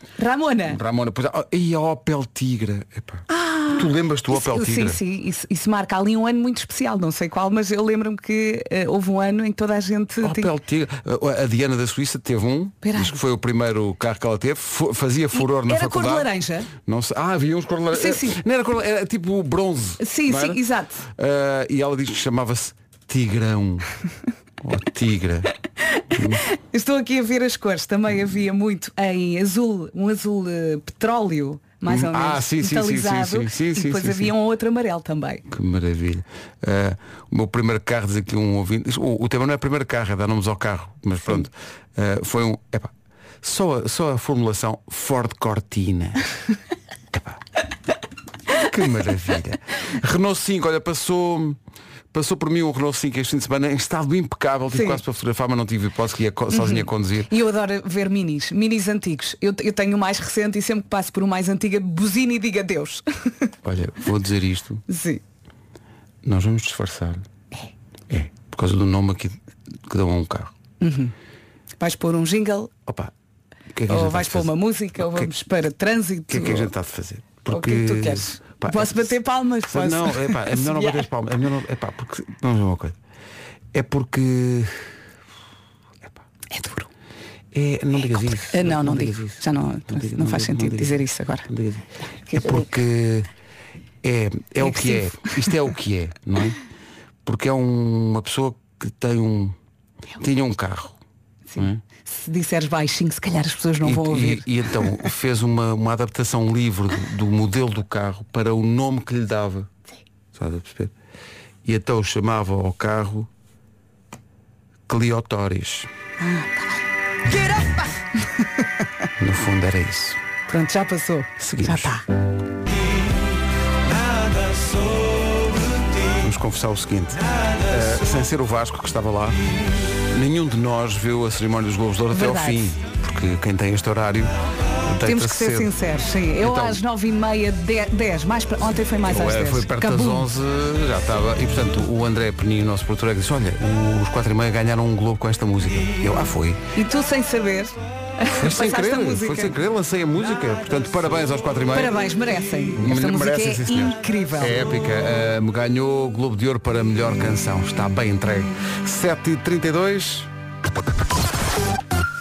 Ramona. Ramona, pois, ah, e a Opel Tigra. Epá. tu lembras do Opel Ah, Isso- Tigra? Sim, sim, isso, isso marca ali um ano muito especial, não sei qual, mas eu lembro-me que eh, houve um ano em que toda a gente Ah, Opel Tigra. A- A Diana da Suíça teve um, Peraí. diz que foi o primeiro carro que ela teve, Fu- fazia furor na era cor de faculdade. laranja? Não sei. Ah, havia uns cor de laranja. Sim, sim. Não era cor de laranja, era tipo bronze. Sim, não sim, era? exato. Ah, e ela diz que chamava-se Tigrão. Ou Tigra. Estou aqui a ver as cores, também havia muito em azul, um azul eh, petróleo, mais ou Hum, menos, ah, sim, sim, sim, metalizado, sim, sim, sim, e sim, depois sim, havia sim. um outro amarelo também. Que maravilha. Ah, o meu primeiro carro, diz aqui um ouvinte. isto- O, o tema não é primeiro carro, é dar nomes ao carro. Mas pronto. Ah, foi um. Epá, só, a- só a formulação Ford Cortina. Epá. que maravilha. Renault 5, olha, passou. Passou por mim um Renault 5 este fim de semana em estado impecável, tive Sim. quase para fotografar, mas não tive hipótese que ia co- sozinha conduzir. E eu adoro ver minis, minis antigos. Eu, eu tenho o mais recente e sempre que passo por um mais antigo, buzina e diga Deus. Olha, vou dizer isto, sim. nós vamos disfarçar. É. É, por causa do nome aqui que dão a um carro. Vais pôr um jingle, Opa, o que é que a gente ou há vais de pôr fazer? uma música, ou O que é que- vamos para trânsito. O que é que a gente está de fazer? Ou o que é que tu queres? Posso é- bater palmas? Posso? Não, é pá, é melhor não Assobiar. bater as palmas. É melhor não, é pá, porque, vamos ver uma coisa. É porque. É pá, É duro. é- não digas isso. Ah, não, não digas digo. isso. Já não- digas- não faz digas- sentido digas dizer isso agora. Não digas isso. É porque é, é o que é. Isto é o que é, não é? Porque é um- uma pessoa que tem um. É Tinha um carro. Sim. Se disseres baixinho, se calhar as pessoas não e, vão e- ouvir. e então fez uma, uma adaptação livre do, do modelo do carro para o nome que lhe dava. Estás a perceber? E então chamava ao carro Cleotóris. No fundo era isso. Pronto, já passou. Seguimos. Já tá. está. Vamos confessar o seguinte. eh, sem ser o Vasco, que estava lá, nenhum de nós viu a cerimónia dos Globos de Ouro até ao Verdade. fim. Porque quem tem este horário deita-se Temos que ser cedo. sinceros, sim. Eu Então- às nove e meia, de- dez, mais para- ontem foi mais Ou às é, dez. foi perto das Cabum. 11, já estava. E portanto, o André Peninho, nosso produtor, é que disse, olha, os 4 e meia ganharam um Globo com esta música. Eu, ah, foi. E tu sem saber. Foi sem passaste a querer, música. Ah, foi sem querer, lancei a música. Portanto, parabéns aos 4 e meia. Parabéns, merecem. Esta Merecem, música sim, é senhor. incrível. É épica. Ah, me ganhou o Globo de Ouro para a melhor canção. Está bem entregue. 7h32.